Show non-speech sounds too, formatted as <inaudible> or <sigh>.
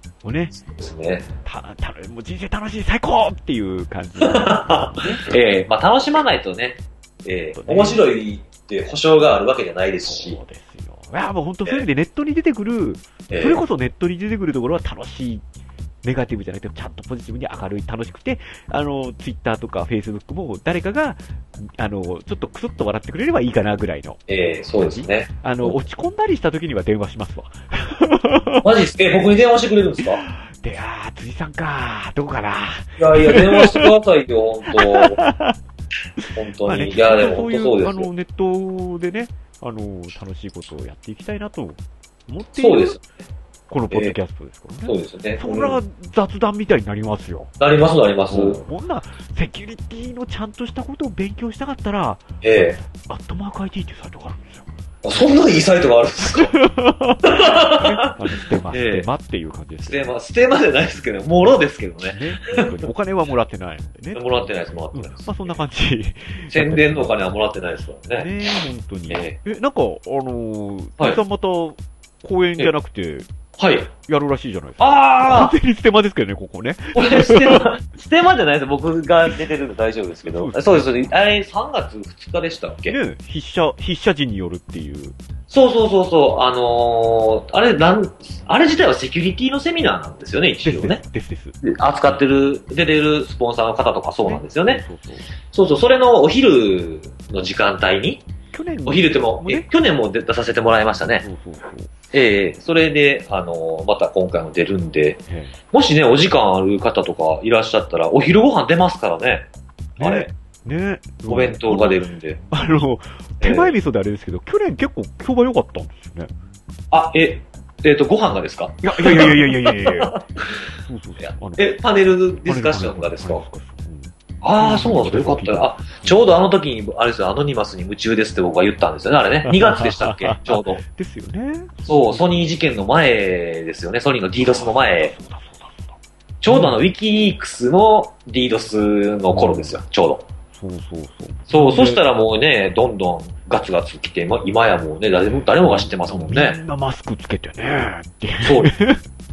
をね、そうですね。た、た、もう人生楽しい、最高っていう感じ。 <laughs> ええまあ楽しまないとね、ええそうね面白いって保証があるわけじゃないですしそ、うですよ。いや、もう本当そういう意味でネットに出てくる、ええそれこそネットに出てくるところは楽しい。ネガティブじゃなくて、ちゃんとポジティブに明るい、楽しくて、あの、ツイッターとかフェイスブックも誰かが、あの、ちょっとクスッと笑ってくれればいいかなぐらいの。ええそうです <laughs> ね。あの、落ち込んだりした時には電話しますわ。マジっすええ僕に電話してくれるん <laughs> ですかで、あー、辻さんかー、どこかな。いやいや、電話してくださいよ、本当本当まに。あねいや、でもそう本いう当そうであすよ。の、ネットでね、あの、楽しいことをやっていきたいなと思っているそうです。このポッドキャストですからね。そうですよね。そんな雑談みたいになりますよ。なります、なります。こんなセキュリティのちゃんとしたことを勉強したかったら、えアットマーク IT っていうサイトがあるんですよ。えそんないいサイトがあるんですか <laughs> あのステマ、えスえテマっていう感じですスけテど。マ、ステマじゃないですけど、もろですけどね。ね。本当に <laughs> お金はもらってないのでね。もらってないです、もらっうてんなまいです。あそんな感じ。宣伝のお金はもらってないですからね。ねえ、本当に。ええ、なんか、あのー、はい辻さんまた、公演じゃなくて、はい。やるらしいじゃないですか。あ完全にステマですけどね、ここね。あこれ、ステマ、ステマじゃないです。僕が出てるの大丈夫ですけそうどで。すそうです、そうです。あれ、3月2日でしたっけね筆者、筆者陣によるっていう。そうそうそうそう。あのー、あれ、なん、あれ自体はセキュリティのセミナーなんですよね、一応ね。ですです。ですで <laughs> 扱ってる、出てるスポンサーの方とかそうなんですよね。。そうそうそうそう、それのお昼の時間帯に、去年お昼でも、ねえ去年も出出させてもらいましたね。そうそうそう。ええそれで、あのーまた今回も出るんで、えもしね、お時間ある方とかいらっしゃったら、お昼ご飯出ますからね。えあれ、ねねお弁当が出るんで。あの、手前味噌であれですけど、去年結構評判良かったんですよね。あ、え、えっ、と、ご飯がですかいや、いやいやいやいやいやい <laughs> やそうそういやそう。え、パネルディスカッションがですあのかうんああ、そうなんですか。よかったら。あ、ちょうどあの時に、あれですよ、アノニマスに夢中ですって僕は言ったんですよね。あれね。2月で <laughs> したっけちょうど。ですよね。そう、ソニー事件の前ですよね。ソニーの DDoS の前。そうだそうだそうだ。ちょうどあの、ウィキリークスの DDoS の頃ですよ。ちょうど。そうそうそう。そう、そしたらもうね、どんどんガツガツ来て、ま今やもうね、誰も、誰もが知ってますもんね。みんなマスクつけてね。っていうそう。 <laughs>